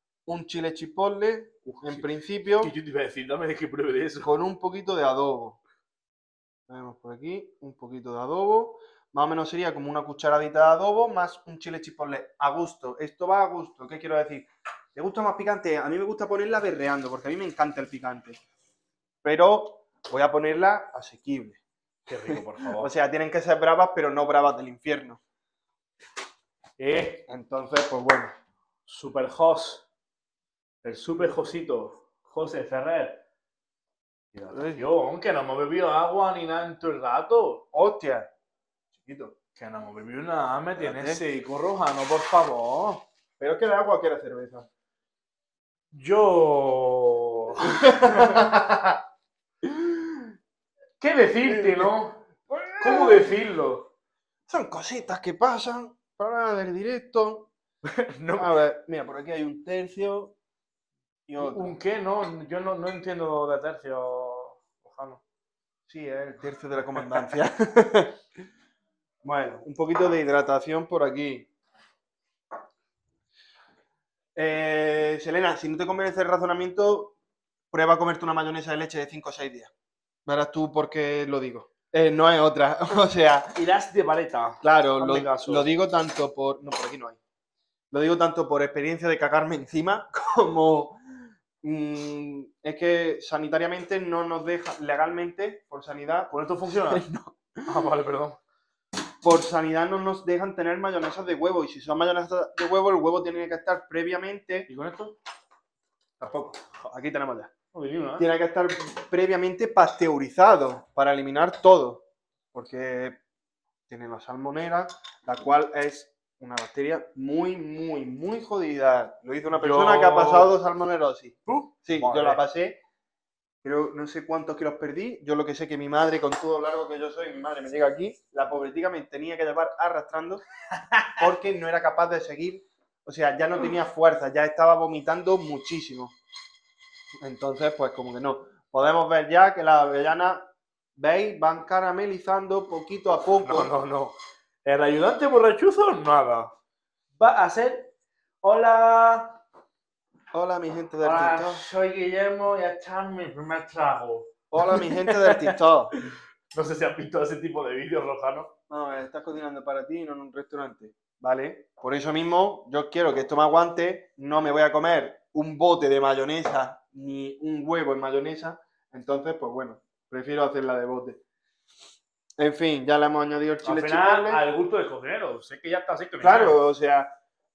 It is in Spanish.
un chile chipotle, Uf, en sí. principio, Que yo te iba a decir, dame de que pruebe de eso. con un poquito de adobo. Vemos por aquí, un poquito de adobo. Más o menos sería como una cucharadita de adobo más un chile chipotle a gusto. Esto va a gusto. ¿Qué quiero decir? ¿Te gusta más picante? A mí me gusta ponerla berreando porque a mí me encanta el picante. Pero voy a ponerla asequible. Qué rico, por favor. O sea, tienen que ser bravas, pero no bravas del infierno. eh, Entonces, pues bueno. Super Jos. El Super Josito. José Ferrer. Ay. Yo, que no hemos bebido agua ni nada en todo el rato. ¡Hostia! Chiquito. Que no hemos bebido nada, me Espérate. tienes seco, Rojano, por favor. Pero es que de agua quiere cerveza. Yo... ¿Qué decirte, no? ¿Cómo decirlo? Son cositas que pasan. Para del directo. No, A ver, mira, por aquí hay un tercio y otro. ¿Un qué? No, yo no, no entiendo de tercio, Ojano. Sí, es el tercio de la comandancia. bueno, un poquito de hidratación por aquí. Eh, Selena, si no te convence el razonamiento, prueba a comerte una mayonesa de leche de 5 o 6 días. Verás tú por qué lo digo. Eh, no es otra. O sea, Irás de paleta. Claro, Hazme lo, caso. lo digo tanto por. No, por aquí no hay. Lo digo tanto por experiencia de cagarme encima como. mm, es que sanitariamente no nos deja. Legalmente, por sanidad. ¿Con esto funciona? Ah, vale, perdón. Por sanidad no nos dejan tener mayonesas de huevo. Y si son mayonesas de huevo, el huevo tiene que estar previamente. ¿Y con esto? Tampoco. Aquí tenemos ya. No vi ni una, ¿eh? Tiene que estar previamente pasteurizado para eliminar todo. Porque tiene la salmonera, la cual es una bacteria muy, muy, muy jodida. Lo hizo una persona que ha Yo- Uh, pasado salmonerosis. Sí, yo Madre. la pasé. Pero no sé cuántos kilos perdí. Yo lo que sé que mi madre, con todo lo largo que yo soy, mi madre me llega aquí. La pobretica me tenía que llevar arrastrando porque no era capaz de seguir. O sea, ya no tenía fuerza, ya estaba vomitando muchísimo. Entonces, pues como que no. Podemos ver ya que las avellanas, veis, van caramelizando poquito a poco. No, no, no. El ayudante borrachuzo, nada. Va a ser... Hola, Hola, mi gente del hola, TikTok. soy Guillermo y está mi primer trago. Hola, mi gente del TikTok. No sé si has visto ese tipo de vídeos, Rojano. No, eh, estás cocinando para ti y no en un restaurante. Vale. Por eso mismo, yo quiero que esto me aguante. No me voy a comer un bote de mayonesa ni un huevo en mayonesa. Entonces, pues bueno, prefiero hacerla de bote. En fin, ya le hemos añadido el chile al final, chipotle. al gusto del cocinero. Sé que ya está seco. Claro, o sea,